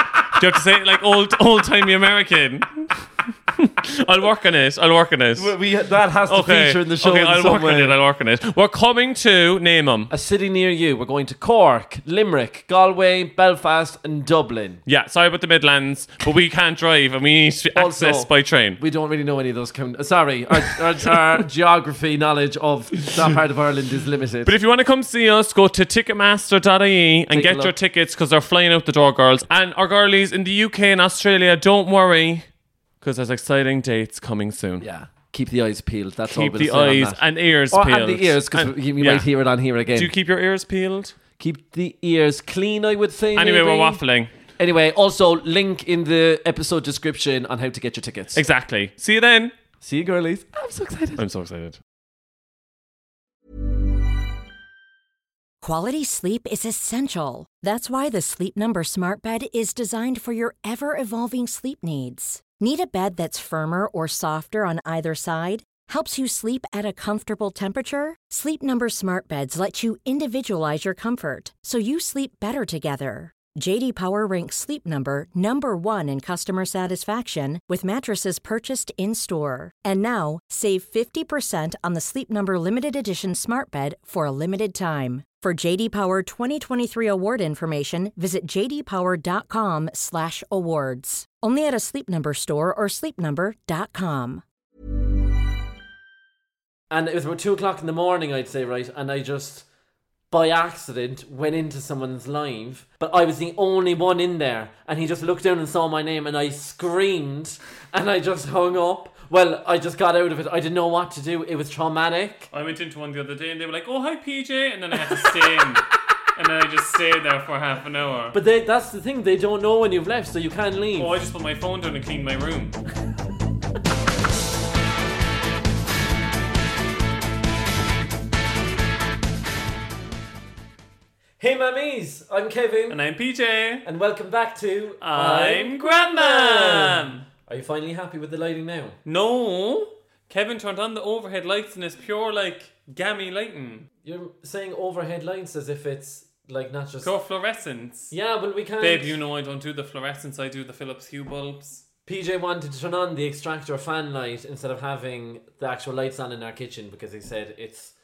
Do you have to say it like old old timey American? I'll work on it. I'll work on it. we, we- that has to Okay. feature in the show okay, in I'll some work on way. it. I'll work on it. We're coming to name 'em. A city near you. We're going to Cork, Limerick, Galway, Belfast, and Dublin. Yeah, sorry about the Midlands, but we can't drive and we need to Also- access by train. We don't really know any of those. Count- uh, sorry, our, our, our geography knowledge of that part of Ireland is limited. But if you want to come see us, go to ticketmaster.ie E and Take a get your look. tickets because they're flying out the door, girls. And our girlies in the UK and Australia, don't worry because there's exciting dates coming soon. yeah, keep the eyes peeled. That's all Keep we'll the say on eyes that. and ears or peeled. and the ears because And- you, you yeah. might hear it on here again. Do you keep your ears peeled? keep the ears clean, I would say. Anyway, maybe. we're waffling. Anyway, also link in the episode description on how to get your tickets. Exactly. See you then. See you, girlies. I'm so excited. I'm so excited. Quality sleep is essential. That's why the Sleep Number Smart Bed is designed for your ever evolving sleep needs. Need a bed that's firmer or softer on either side? Helps you sleep at a comfortable temperature? Sleep Number Smart Beds let you individualize your comfort so you sleep better together. JD Power ranks Sleep Number number 1 in customer satisfaction with mattresses purchased in-store. And now, save 50% on the Sleep Number limited edition Smart Bed for a limited time. For JD Power 2023 award information, visit jdpower.com/awards. Only at a Sleep Number store or sleepnumber.com. And it was about two o'clock in the morning, I'd say, right? And I just, by accident, went into someone's live, but I was the only one in there. And he just looked down and saw my name, and I screamed, and I just hung up. Well, I just got out of it. I didn't know what to do. It was traumatic. I went into one the other day and they were like, oh, hi, PJ. And then I had to stay in. And then I just stayed there for half an hour. But they, that's the thing, they don't know when you've left, so you can't leave. oh, I just put my phone down and cleaned my room. Hey, mummies, I'm Kevin, And I'm PJ. and welcome back to I'm Grandman. Are you finally happy with the lighting now? No. Kevin turned on the overhead lights and it's pure, like, gammy lighting. You're saying overhead lights as if it's like not just. Pure fluorescence. Yeah, well, we can't. Babe, you know I don't do the fluorescence, I do the Philips Hue bulbs. PJ wanted to turn on the extractor fan light instead of having the actual lights on in our kitchen because he said it's